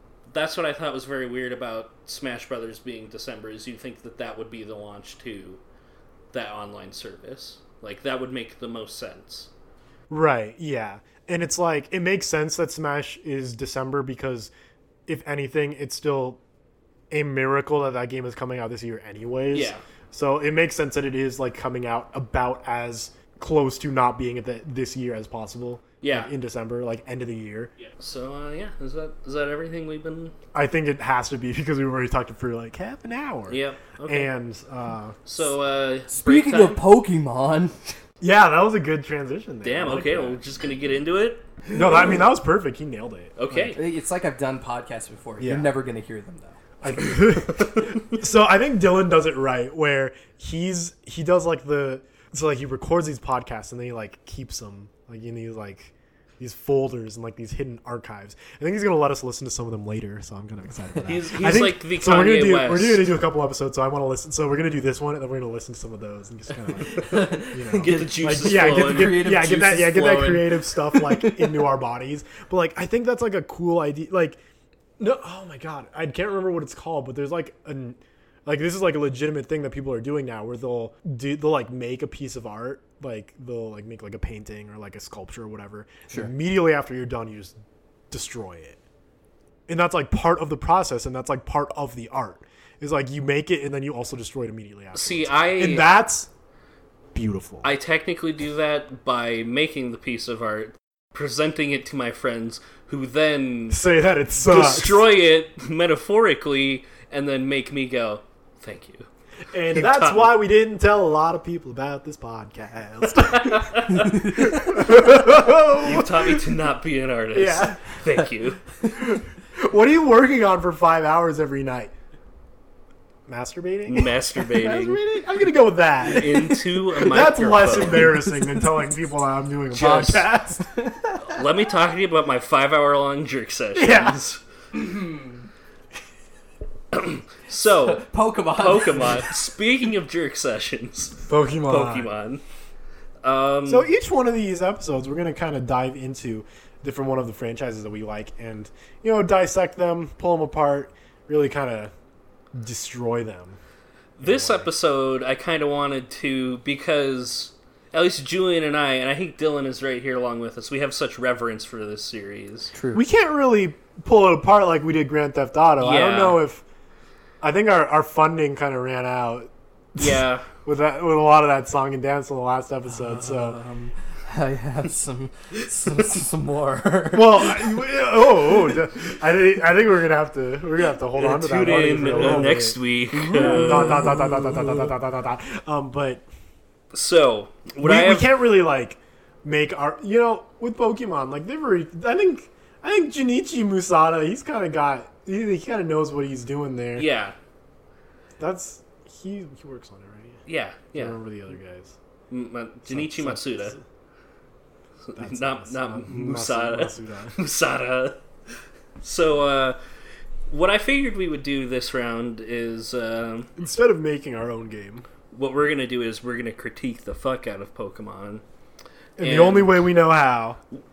that's what I thought was very weird about Smash Brothers being December is you think that that would be the launch to that online service. Like that would make the most sense. Right, yeah. And it's like it makes sense that Smash is December because if anything, it's still a miracle that that game is coming out this year anyways. Yeah. So it makes sense that it is like coming out about as close to not being at the, this year as possible. Yeah. Like, in December, like end of the year. Yeah. So uh, yeah, is that is that everything we've been? I think it has to be because we've already talked it for like half an hour. Yeah. Okay. And uh, so uh, Speaking break of time? Pokemon, yeah, that was a good transition. There. damn. I like Okay, that. we're just gonna get into it. No, that, I mean that was perfect. He nailed it. Okay. it's like I've done podcasts before. Yeah. You're never gonna hear them though. I- so I think Dylan does it right, where he's he does like the so like he records these podcasts and then he like keeps them like in these like these folders and like these hidden archives. I think he's gonna let us listen to some of them later, so I'm kind of excited. For that. He's- I he's think- like the so we're Kanye gonna do we're West. gonna do a couple episodes, so I want to listen. So we're gonna do this one and then we're gonna listen to some of those and just kind of like, you know Get the juices like, yeah, flowing. get, get, Creative yeah, get that, juices yeah, get that flowing. creative stuff like into our bodies. But like, I think that's like a cool idea. Like, no, oh my god, I can't remember what it's called, but there's like an, like this is like a legitimate thing that people are doing now, where they'll do, they'll like make a piece of art, like they'll like make like a painting or like a sculpture or whatever. and Immediately after you're done, you just destroy it and that's like part of the process and that's like part of the art is like you make it and then you also destroy it immediately after See, I and that's beautiful I technically do that by making the piece of art, presenting it to my friends, who then say that it sucks destroy it metaphorically, and then make me go, "Thank you." and that's done. why we didn't tell a lot of people about this podcast You taught me to not be an artist. Yeah. Thank you. what are you working on for five hours every night masturbating Masturbating masturbating i'm gonna go with that into a that's microphone. less embarrassing than telling people that i'm doing a Just- podcast Let me talk to you about my five-hour-long jerk sessions. Yeah. so, Pokemon. Pokemon. Speaking of jerk sessions, Pokemon. Um, So each one of these episodes, we're going to kind of dive into different one of the franchises that we like, and you know, dissect them, pull them apart, really kind of destroy them. this episode i kind of wanted to because at least julian and i and i think dylan is right here along with us we have such reverence for this series True. We can't really pull it apart like we did Grand Theft Auto. I don't Yeah. know if I think our, our funding kind of ran out yeah with that with a lot of that song and dance in the last episode. So um, I have some some, some more. well, I- oh, oh, I think I think we're gonna have to we're gonna have to hold on to that. tune money in for a uh, little next uh, bit. week Dot, dot, dot, dot, dot, dot, dot, dot, dot, dot, dot. Um, but so what we, i we have can't really like make our you know with Pokemon like they've already I think I think Junichi Musada he's kind of got he, he kind of knows what he's doing there. yeah that's he he works on it right. yeah I yeah don't remember the other guys. M- Ma- junichi matsuda That's- not not Masu- musada uh, Masuda. Sada. so uh what i figured we would do this round is um Instead of making our own game, what we're gonna do is we're gonna critique the fuck out of pokemon and, And- the only way we know how,